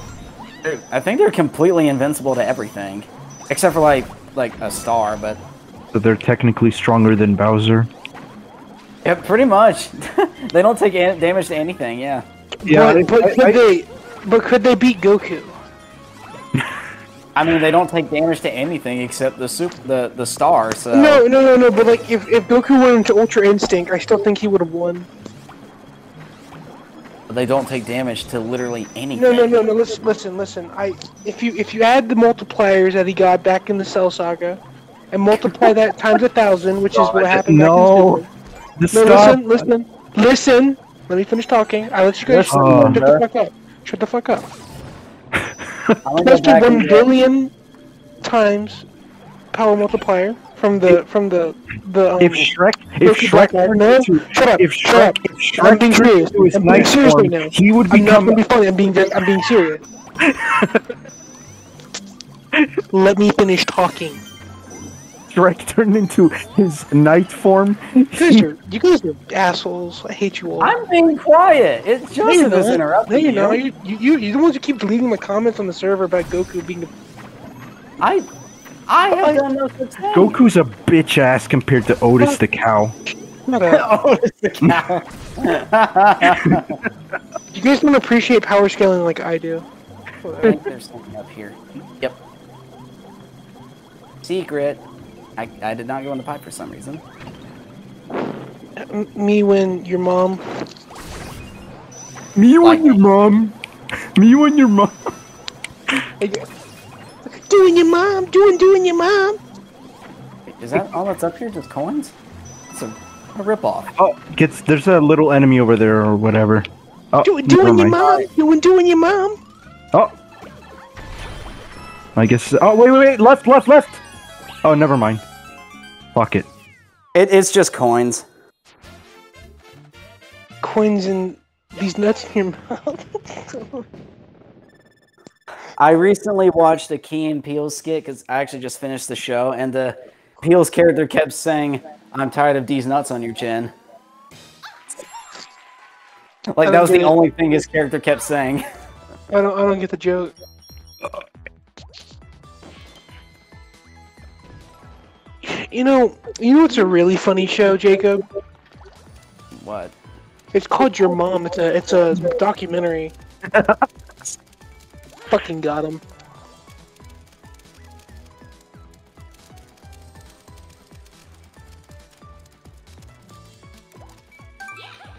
I think they're completely invincible to everything, except for like like a star. But So they're technically stronger than Bowser. yeah, pretty much. they don't take damage to anything. Yeah. Yeah, but, but I- could I- they? But could they beat Goku? I mean, they don't take damage to anything except the soup, the the star. So No, no, no, no. But like, if if Goku went into Ultra Instinct, I still think he would have won. they don't take damage to literally anything. No, no, no, no. Listen, listen, listen. I if you if you add the multipliers that he got back in the Cell Saga, and multiply that times a thousand, which is what happened. back No. The No, stop. listen, listen, listen. Let me finish talking. I let you guys Listen, shut the fuck up. Shut the fuck up. I'm gonna go That's to back one billion times power multiplier from the from the the. Um, If Shrek, if Shrek, Man- to- Shut up! if shut up! Shrek, I'm being serious. I'm being night serious right now. he would I'm not gonna be funny. I'm being very, I'm being serious. Let me finish talking. Shrek turned into his night form. You guys he- are, you guys are assholes. I hate you all. I'm being quiet. It's No, you're Joseph is not. interrupting No, you're you. not. You, you, you, you're the ones who keep deleting my comments on the server about Goku being. A, I, I have done no such thing. Goku's a bitch ass compared to Otis the cow. not a, oh, the cow. you guys don't appreciate power scaling like I do. I think there's something up here. Yep. Secret. I, I did not go in the pipe for some reason. M- me when your mom. Me you Like- and your mom. Me you and your mom. Doing your mom, doing doing your mom. Is that all that's up here? Just coins? It's a, a ripoff. Oh, gets there's a little enemy over there or whatever. Oh, Doing doing your mom, doing doing your mom. Oh. I guess. Oh wait, wait, wait! Left, left, left. Oh, never mind. Fuck it. It, it's just coins. Coins and these nuts in your mouth. I recently watched a Key and Peele skit because I actually just finished the show, and the Peele's character kept saying, "I'm tired of these nuts on your chin." Like that was the Okay. only thing his character kept saying. I don't I don't get the joke. You know, you know what's a really funny show, Jacob? What? It's called Your Mom. It's a it's a documentary. Fucking got him.